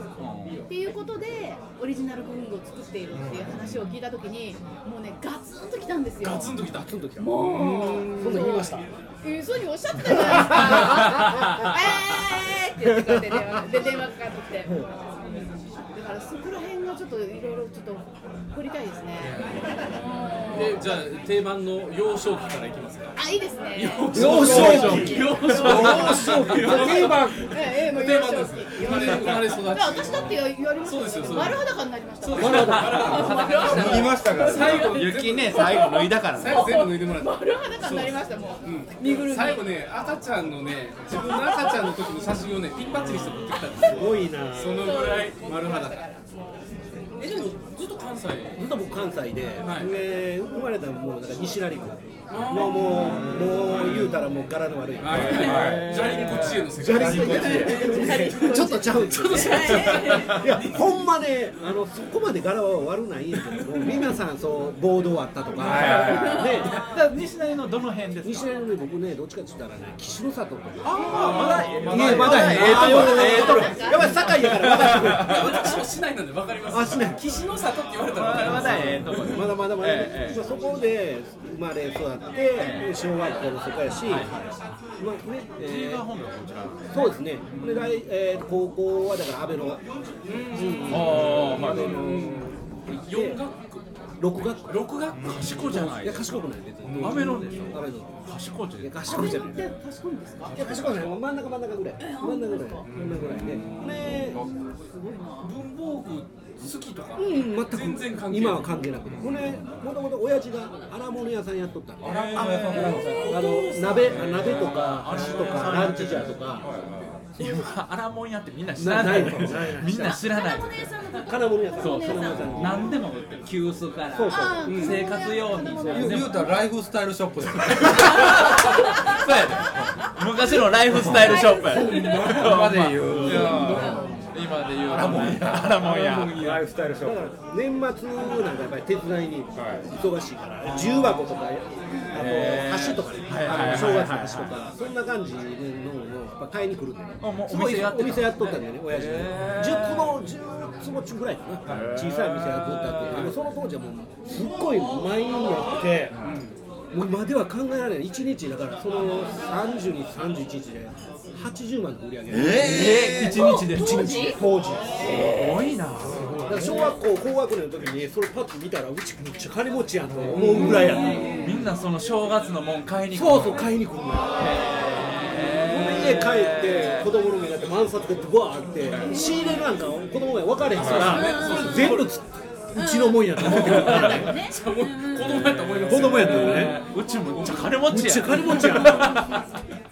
ていうことでオリジナル文具を作っているっていう話を聞いた時にもうねガツンときたんですよ。ときたツンときたもうそんなん言いましたえーそういうふうにおっしゃってたじゃないですか。えーって言ってくれて電話で電話かかってきて。だからそこら辺がちょっといろいろちょっと掘りたいですね。でじゃあ定番の幼少期からいきますかあいいですね。幼少期幼少期定番ええもう定幼番少です期。生まれ生まれ育ちいや私だってや言われまそうですしたよよそうです丸裸になりましたもん。そうです脱ぎましたから。最後雪ね最後脱いだからね最後全部抜いてもらった丸裸になりましたもん。身ぐるみ。最後ね赤ちゃんのね自分の赤ちゃんの時の写真をねピンバッチにして持ってきたんですよすごいなそのぐらい丸裸だえでもずっと関西ずっと僕関西で、はいで生まれたのもうだから西成区のもうもう言うたらもう柄の悪い、はいはいはいジャリンコ知恵の世界ジャリンコ知 恵ちょっとちゃうんですよねいやほんまねあのそこまで柄は悪ないんやけども皆さんそう暴動あったとか、はいはいはいねだ西成のどの辺ですか西成のね僕ねどっちかって言ったらね岸の里とかあーまだいやまだええとこええとこやっぱり堺やからまだいや私も市内なんで分かりますあ市内岸の里って言われたら分かりますええとこまだまだまだ、ええええまあそこで生まれ育って、小学校もそこやし、まあねえ映ー画本部はこちらそうですね、これが、えー高校はだから安倍の、ああはい四学区6学校、六学区賢いじゃないいや、賢くない、別に、雨のでし安ょ倍の、賢いじゃいないや、賢いじゃない。で賢いんですかいや、賢くない、真ん中、真ん中ぐらい、真ん中ぐらい、真ん中ぐらいね、これ、文房具好きとかうん、全く全然関係ない今は関係なくて、これ、もともと親父が荒物屋さんやっとったんで、あえあの鍋あ鍋とか箸とかランチジャーとかいやアラモン屋ってみんな知ならなないいないないみんな知らない金物屋さんそうそう金物屋さん何でも売ってる急須からそうそう生活用品そう言う言うたらライフスタイルショップだよやで昔のライフスタイルショップ今で言ういや今で言うアラモン屋アラモン屋ライフスタイルショだからッ年末なんかやっぱり手伝いに忙しいから重箱とかあと箸とかねはいはいはいあの正月の箸とかそんな感じのをやっぱ買いに来るんだよねあもうすごいお店やってたお店やっとったんだよね親父が10坪10坪中ぐらいかな小さいお店やっとったってでもその当時はもうすっごい満員やってもう今では考えられない1日だからその30日31日で80万の売り上げえー一日で当時当時多いなだから小学校高学年の時にそれパッと見たらうちめっちゃ金持ちやんと思うぐらいやったみんなその正月のもん買いに来るそうそう買いに来るのよ家帰って子供の目だって満札がブワーって仕入れなんか子供が分かれへんからそれ全部つうちのもんやと思 ってるからね子供やと思います子供やったよねうちもめっちゃ金持めっちやちゃ金持ちやん